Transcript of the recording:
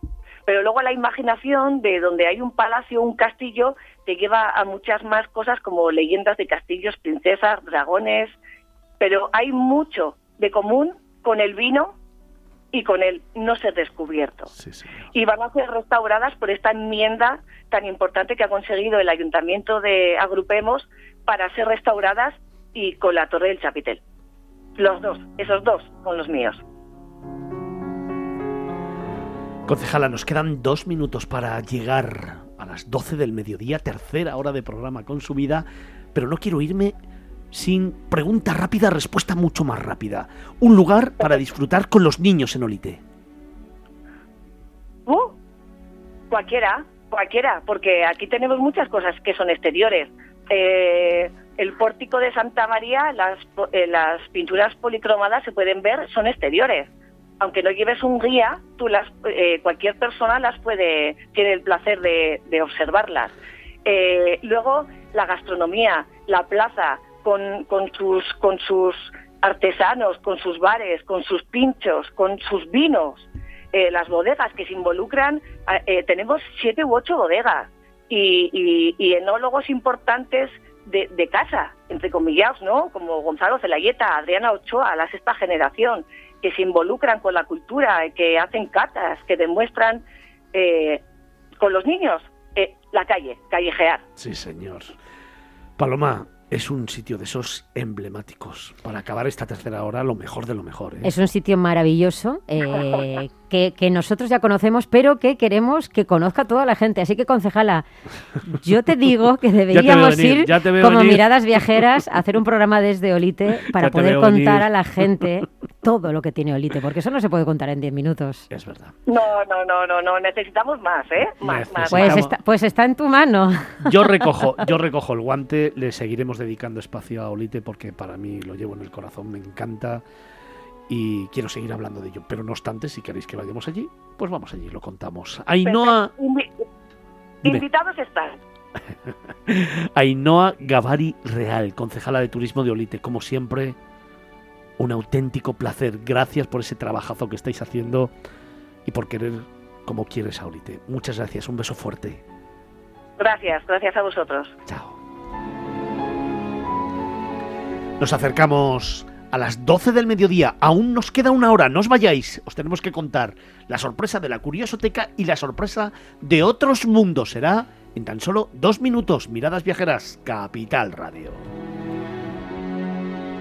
pero luego la imaginación de donde hay un palacio, un castillo, te lleva a muchas más cosas como leyendas de castillos, princesas, dragones, pero hay mucho de común con el vino y con el no ser descubierto. Sí. Y van a ser restauradas por esta enmienda tan importante que ha conseguido el ayuntamiento de Agrupemos para ser restauradas y con la Torre del Chapitel. Los dos, esos dos son los míos. Concejala, nos quedan dos minutos para llegar a las 12 del mediodía, tercera hora de programa con su vida, pero no quiero irme sin pregunta rápida, respuesta mucho más rápida. Un lugar para disfrutar con los niños en Olite. Uh, cualquiera, cualquiera, porque aquí tenemos muchas cosas que son exteriores. Eh, el pórtico de Santa María, las, eh, las pinturas policromadas se pueden ver, son exteriores aunque no lleves un guía, tú eh, cualquier persona las puede, tiene el placer de, observarlas. Eh, luego, la gastronomía, la plaza, con, sus, artesanos, con sus bares, con sus pinchos, con sus vinos, eh, las bodegas que se involucran, tenemos siete u ocho bodegas y, enólogos importantes de, casa, entre comillas, ¿no? Como Gonzalo Celayeta, Adriana Ochoa, la sexta generación que se involucran con la cultura, que hacen catas, que demuestran eh, con los niños eh, la calle, callejear. Sí, señor. Paloma, es un sitio de esos emblemáticos. Para acabar esta tercera hora, lo mejor de lo mejor. ¿eh? Es un sitio maravilloso eh, que, que, nosotros ya conocemos, pero que queremos que conozca toda la gente. Así que, concejala, yo te digo que deberíamos venir, ir como venir. miradas viajeras a hacer un programa desde Olite para poder contar venir. a la gente todo lo que tiene Olite, porque eso no se puede contar en 10 minutos. Es verdad. No, no, no, no, no. necesitamos más, ¿eh? Más, más. Pues está, pues está en tu mano. Yo recojo, yo recojo el guante, le seguiremos dedicando espacio a Olite porque para mí lo llevo en el corazón, me encanta y quiero seguir hablando de ello. Pero no obstante, si queréis que vayamos allí, pues vamos allí, lo contamos. Ainhoa... Invitados están. Ainhoa Gavari Real, concejala de Turismo de Olite, como siempre, un auténtico placer. Gracias por ese trabajazo que estáis haciendo y por querer como quieres a Olite. Muchas gracias, un beso fuerte. Gracias, gracias a vosotros. Chao. Nos acercamos a las 12 del mediodía. Aún nos queda una hora. No os vayáis. Os tenemos que contar la sorpresa de la Curiosoteca y la sorpresa de otros mundos. Será en tan solo dos minutos. Miradas viajeras. Capital Radio.